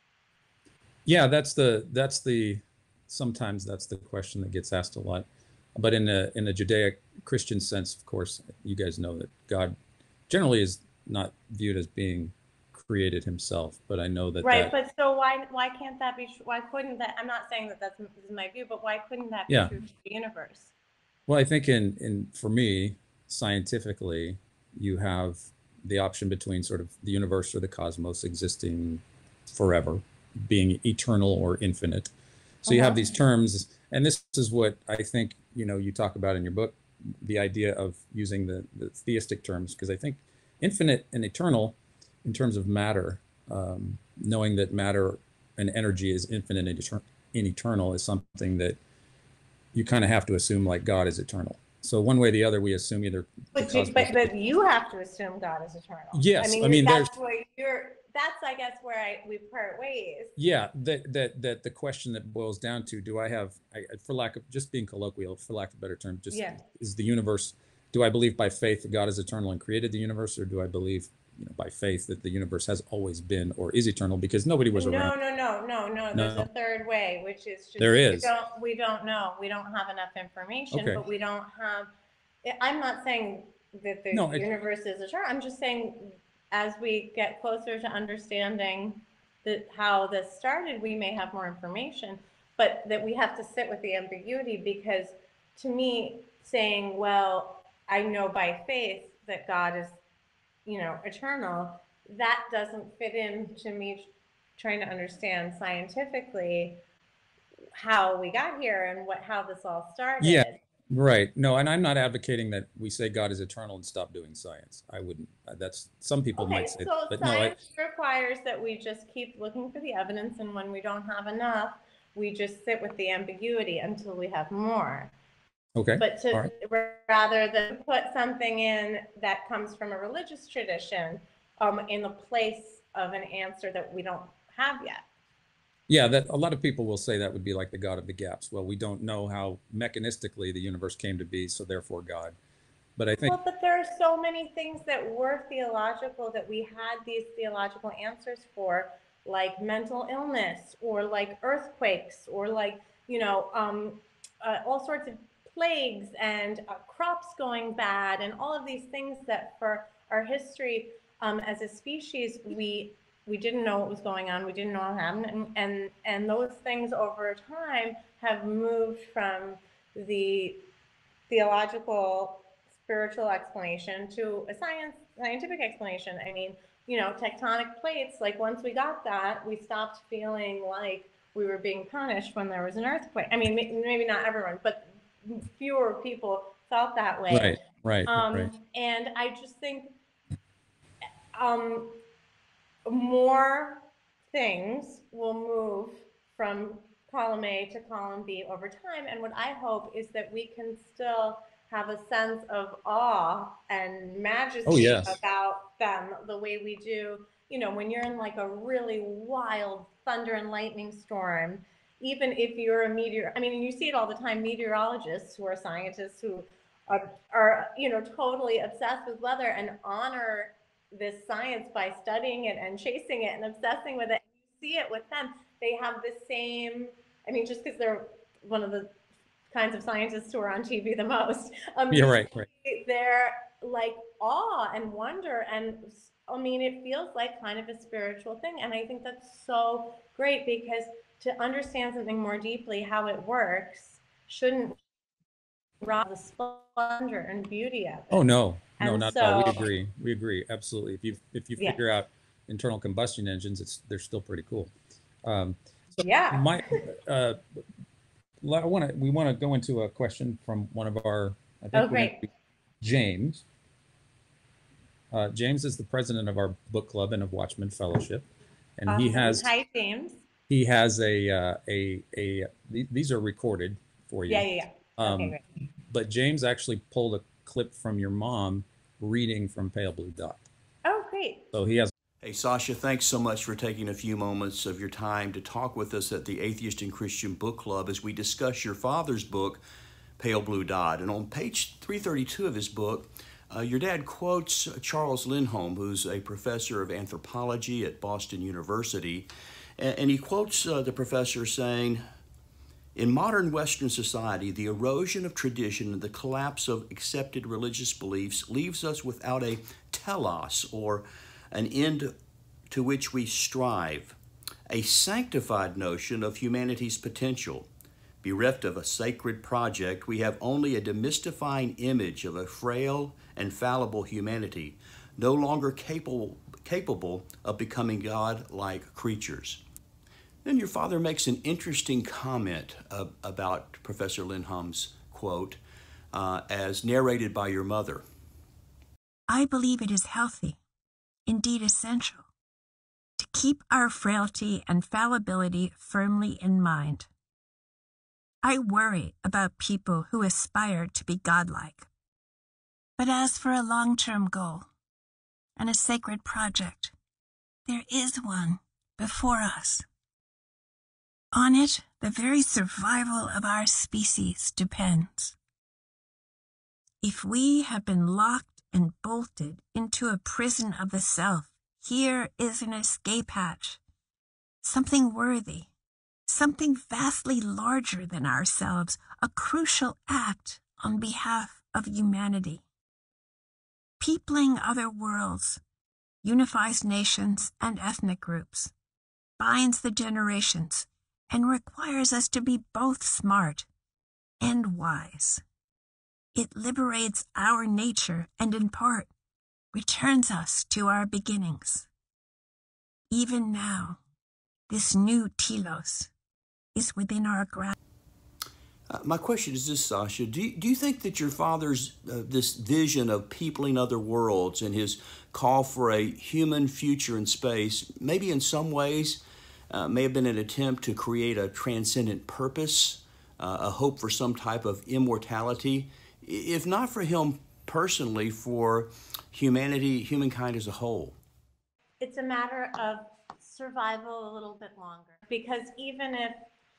Yeah, that's the that's the sometimes that's the question that gets asked a lot. But in a in a Judaic Christian sense, of course, you guys know that God generally is not viewed as being created himself. But I know that Right, that, but so why why can't that be? Why couldn't that? I'm not saying that that's my view, but why couldn't that be Yeah. true for the universe? well, I think in in for me scientifically, you have the option between sort of the universe or the cosmos existing forever, being eternal or infinite. So you have these terms, and this is what I think you know you talk about in your book, the idea of using the, the theistic terms, because I think infinite and eternal, in terms of matter, um, knowing that matter and energy is infinite and etern- and eternal is something that you kind of have to assume like God is eternal. So one way or the other, we assume either. But you, but, but you have to assume God is eternal. Yes, I mean, I mean, that's where you're. That's I guess where I we part ways. Yeah, that that that the question that boils down to: Do I have, I, for lack of just being colloquial, for lack of a better term, just Yeah. is the universe? Do I believe by faith that God is eternal and created the universe, or do I believe, you know, by faith that the universe has always been or is eternal because nobody was no, around? no, no, no, no. No. There's a third way, which is just There We don't, we don't know. We don't have enough information, Okay. but we don't have. I'm not saying that the No, universe is eternal. I'm just saying, as we get closer to understanding that how this started, we may have more information, but that we have to sit with the ambiguity because, to me, saying, "Well, I know by faith that God is, you know, eternal," that doesn't fit in to me trying to understand scientifically how we got here and what how this all started. Yeah. Right. No, and I'm not advocating that we say God is eternal and stop doing science. I wouldn't. uh, That's some people Okay, might say, so but no, I, science requires that we just keep looking for the evidence, and when we don't have enough, we just sit with the ambiguity until we have more. okay. But to right. rather than put something in that comes from a religious tradition um, in the place of an answer that we don't have yet. Yeah, that a lot of people will say that would be like the God of the gaps. Well, we don't know how mechanistically the universe came to be, so therefore God. But I think Well, but there are so many things that were theological that we had these theological answers for, like mental illness, or like earthquakes, or like you know, um, uh, all sorts of plagues and uh, crops going bad, and all of these things that for our history um, as a species we we didn't know what was going on, we didn't know what happened, and and and those things over time have moved from the theological spiritual explanation to a science scientific explanation. I mean, you know, tectonic plates, like once we got that, we stopped feeling like we were being punished when there was an earthquake. I mean, maybe not everyone, but fewer people felt that way. Right, right, Um, right. and I just think, um, more things will move from column A to column B over time. And what I hope is that we can still have a sense of awe and majesty Oh, yes. about them the way we do, you know, when you're in like a really wild thunder and lightning storm, even if you're a meteor, I mean, you see it all the time, meteorologists who are scientists who are, are you know, totally obsessed with weather and honor this science by studying it and chasing it and obsessing with it. You see it with them. They have the same, I mean, just because they're one of the kinds of scientists who are on TV the most. Um, You're right, right. They're like awe and wonder. And I mean, it feels like kind of a spiritual thing. And I think that's so great because to understand something more deeply, how it works, shouldn't rob the splendor and beauty of it. Oh, no, no, And not at all. We so- agree. We agree. Absolutely. If you, if you Yeah. figure out internal combustion engines, it's, they're still pretty cool. Um, Yeah. My, uh, I want to, we want to go into a question from one of our, I think Oh, we're gonna great. James. Uh, James is the president of our book club and of Watchman Fellowship. And he Awesome. has, Hi, James. he has a, uh, a, a, th- these are recorded for you. Yeah, yeah, yeah. Um, Okay, great. but James actually pulled a clip from your mom reading from Pale Blue Dot. Oh, great. So he has Hey, Sasha, thanks so much for taking a few moments of your time to talk with us at the Atheist and Christian Book Club as we discuss your father's book, Pale Blue Dot. And on page 332 of his book, uh, your dad quotes Charles Lindholm, who's a professor of anthropology at Boston University. And, and he quotes uh, the professor saying, in modern Western society, the erosion of tradition and the collapse of accepted religious beliefs leaves us without a telos, or an end to which we strive, a sanctified notion of humanity's potential. Bereft of a sacred project, we have only a demystifying image of a frail and fallible humanity, no longer capable, capable of becoming God like creatures. Then your father makes an interesting comment uh, about Professor Lindholm's quote, uh, as narrated by your mother. I believe it is healthy, indeed essential, to keep our frailty and fallibility firmly in mind. I worry about people who aspire to be godlike. But as for a long term goal and a sacred project, there is one before us. On it, the very survival of our species depends. If we have been locked and bolted into a prison of the self, here is an escape hatch. Something worthy, something vastly larger than ourselves, a crucial act on behalf of humanity. Peopling other worlds unifies nations and ethnic groups, binds the generations, and requires us to be both smart and wise. It liberates our nature and, in part, returns us to our beginnings. Even now, this new telos is within our grasp. Uh, my question is this, Sasha. Do you, do you think that your father's uh, this vision of peopling other worlds and his call for a human future in space, maybe in some ways, uh, may have been an attempt to create a transcendent purpose, uh, a hope for some type of immortality, if not for him personally, for humanity, humankind as a whole? It's a matter of survival a little bit longer because even if